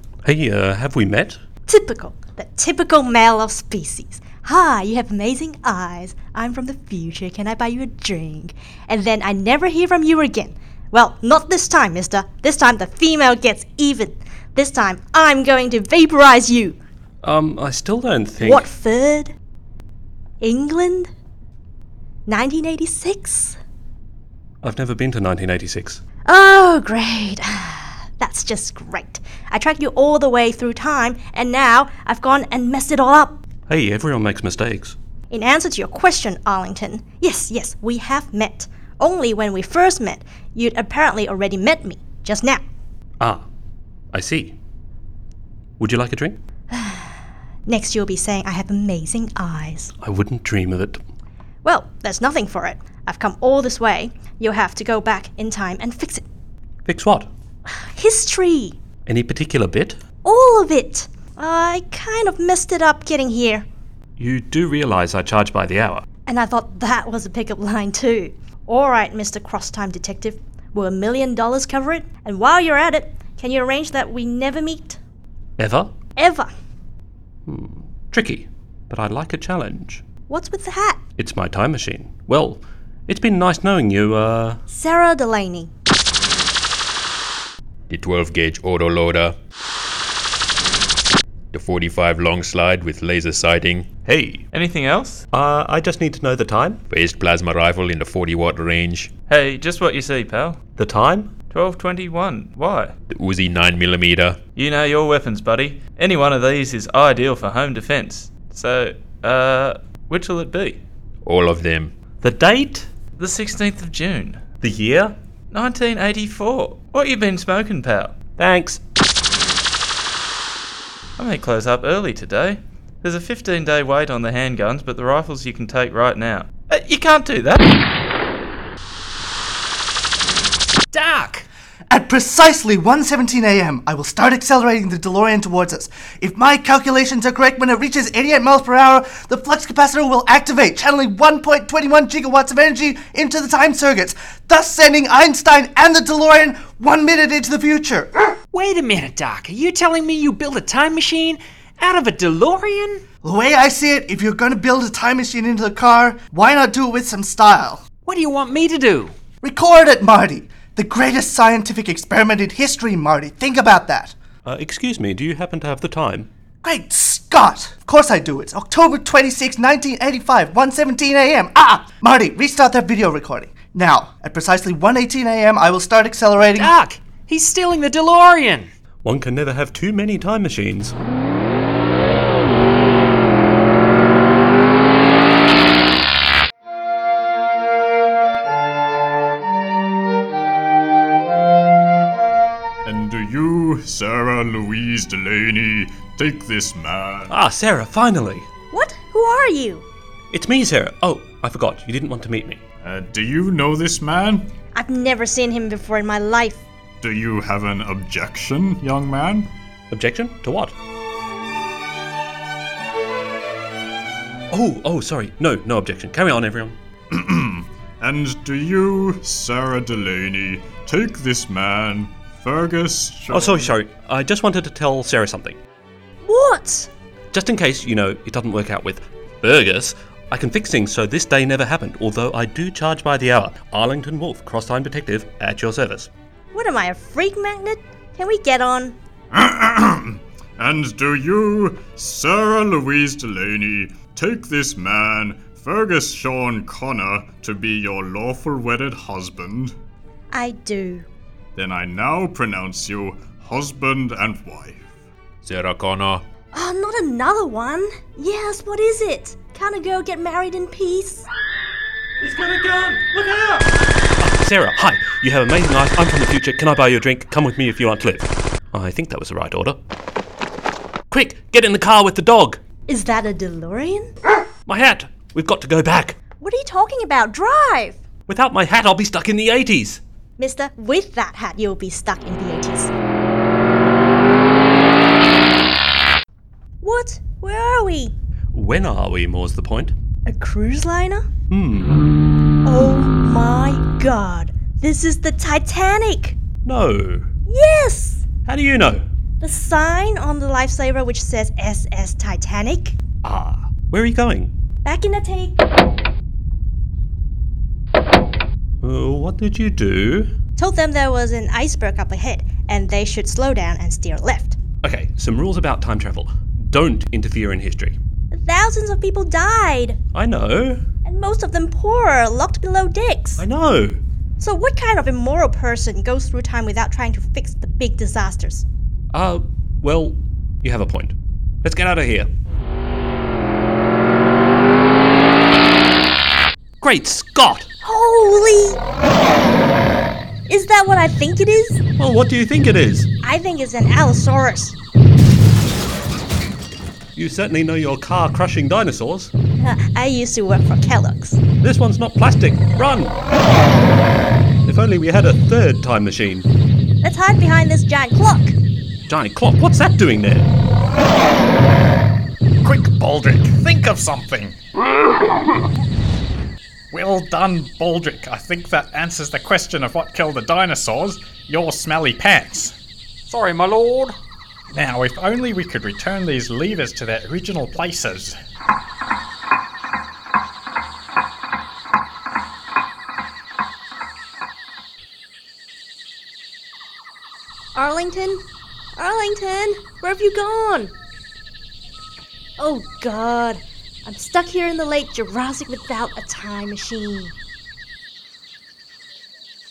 Hey, uh, have we met? Typical, the typical male of species. Hi, you have amazing eyes. I'm from the future. Can I buy you a drink? And then I never hear from you again. Well, not this time, mister. This time the female gets even. This time I'm going to vaporize you. Um, I still don't think. Watford? England? 1986? I've never been to 1986. Oh, great. That's just great. I tracked you all the way through time, and now I've gone and messed it all up. Hey, everyone makes mistakes. In answer to your question, Arlington, yes, yes, we have met. Only when we first met, you'd apparently already met me, just now. Ah, I see. Would you like a drink? Next, you'll be saying I have amazing eyes. I wouldn't dream of it. Well, there's nothing for it. I've come all this way. You'll have to go back in time and fix it. Fix what? History! Any particular bit? All of it! I kind of messed it up getting here. You do realise I charge by the hour. And I thought that was a pickup line too. Alright, Mr. Cross Time Detective. Will a million dollars cover it? And while you're at it, can you arrange that we never meet? Ever? Ever. Tricky, but I like a challenge. What's with that? It's my time machine. Well, it's been nice knowing you, uh. Sarah Delaney. The 12 gauge autoloader. The 45 long slide with laser sighting. Hey, anything else? Uh, I just need to know the time. Phased plasma rifle in the 40 watt range. Hey, just what you see, pal. The time? 1221. Why? The Uzi 9mm. You know your weapons, buddy. Any one of these is ideal for home defense. So, uh, which will it be? All of them. The date? The 16th of June, The year? 1984. What you been smoking, pal? Thanks. I may close up early today. There's a 15 day wait on the handguns, but the rifles you can take right now. Uh, you can't do that. Dark! At precisely 1:17 a.m., I will start accelerating the DeLorean towards us. If my calculations are correct, when it reaches 88 miles per hour, the flux capacitor will activate, channeling 1.21 gigawatts of energy into the time circuits, thus sending Einstein and the DeLorean one minute into the future. Wait a minute, Doc. Are you telling me you built a time machine out of a DeLorean? The way I see it, if you're going to build a time machine into the car, why not do it with some style? What do you want me to do? Record it, Marty. The greatest scientific experiment in history, Marty. Think about that. Uh, excuse me, do you happen to have the time? Great Scott! Of course I do. It's October 26, 1985, 1.17 a.m. Ah! Marty, restart that video recording. Now, at precisely 1.18 a.m., I will start accelerating. Doc, he's stealing the DeLorean! One can never have too many time machines. And do you, Sarah Louise Delaney, take this man? Ah, Sarah, finally! What? Who are you? It's me, Sarah. Oh, I forgot. You didn't want to meet me. Uh, do you know this man? I've never seen him before in my life. Do you have an objection, young man? Objection? To what? Oh, oh, sorry. No, no objection. Carry on, everyone. And do you, Sarah Delaney, take this man, Fergus? Oh, sorry, sorry. I just wanted to tell Sarah something. What? Just in case, you know, it doesn't work out with Burgess, I can fix things so this day never happened, although I do charge by the hour. Arlington Wolf, cross time detective, at your service. What am I, a freak magnet? Can we get on? And do you, Sarah Louise Delaney, take this man, Fergus Sean Connor, to be your lawful wedded husband? I do. Then I now pronounce you husband and wife. Sarah Connor. Oh, not another one. Yes, what is it? Can't a girl get married in peace? He's got a gun! Look out! Sarah, hi. You have amazing eyes. I'm from the future. Can I buy you a drink? Come with me if you want to live. I think that was the right order. Quick, get in the car with the dog. Is that a DeLorean? My hat. We've got to go back. What are you talking about? Drive! Without my hat, I'll be stuck in the 80s. Mister, with that hat, you'll be stuck in the 80s. What? Where are we? When are we, more's the point? Hmm. A cruise liner? Hmm. Oh my god. This is the Titanic! No. Yes! How do you know? The sign on the lifesaver which says SS Titanic. Ah, where are you going? Back in the take. Uh, what did you do? Told them there was an iceberg up ahead and they should slow down and steer left. Okay, some rules about time travel. Don't interfere in history. Thousands of people died, I know. and most of them poor, locked below decks. I know. So, what kind of immoral person goes through time without trying to fix the big disasters? Uh, well, you have a point. Let's get out of here. Great Scott! Holy! Is that what I think it is? Well, what do you think it is? I think it's an Allosaurus. You certainly know your car crushing dinosaurs. I used to work for Kellogg's. This one's not plastic. Run! If only we had a third time machine. Let's hide behind this giant clock. Giant clock, what's that doing there? Quick, Baldric, think of something! well done, Baldric. I think that answers the question of what killed the dinosaurs your smelly pants. Sorry, my lord. Now, if only we could return these levers to their original places. Arlington? Arlington? Where have you gone? Oh god, I'm stuck here in the late Jurassic without a time machine.